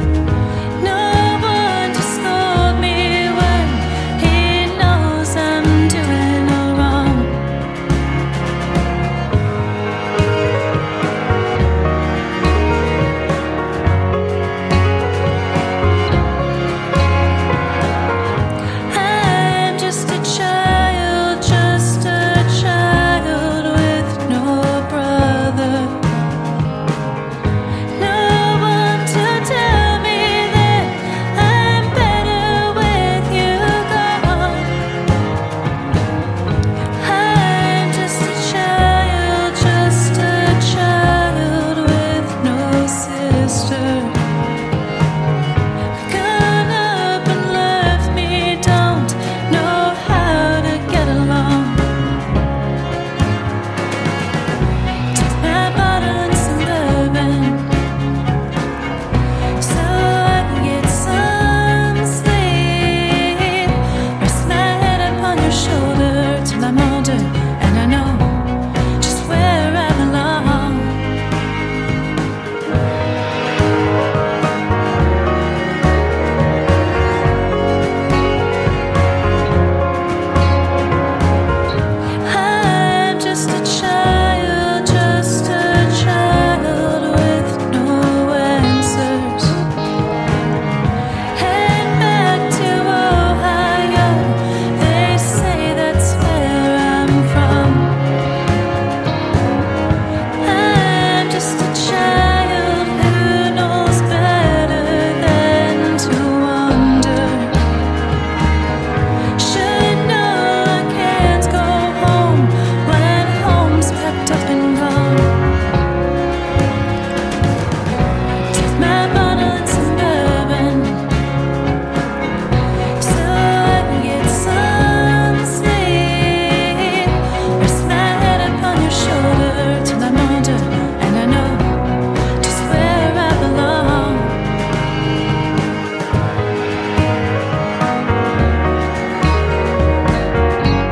No one to scold me when he knows I'm doing no wrong. I'm just a child, just a child with no brother. No one to tell me that I'm better with you gone. I'm just a child, just a child with no sister. Gone up and left me, don't know how to get along. Took my bottle and some bourbon. So I can get some sleep. Rest my head upon your shoulder till I'm older and I know just where I belong. I'm just a child, just a child with no answers. Head back to Ohio. They say that's where I'm from. I'm just a child who knows better than to wander. Should know I can't go home when home's packed up and gone. Take my bottle and some bourbon, so I can get some sleep. Rest my head upon your shoulder till I'm older and I know just where I belong.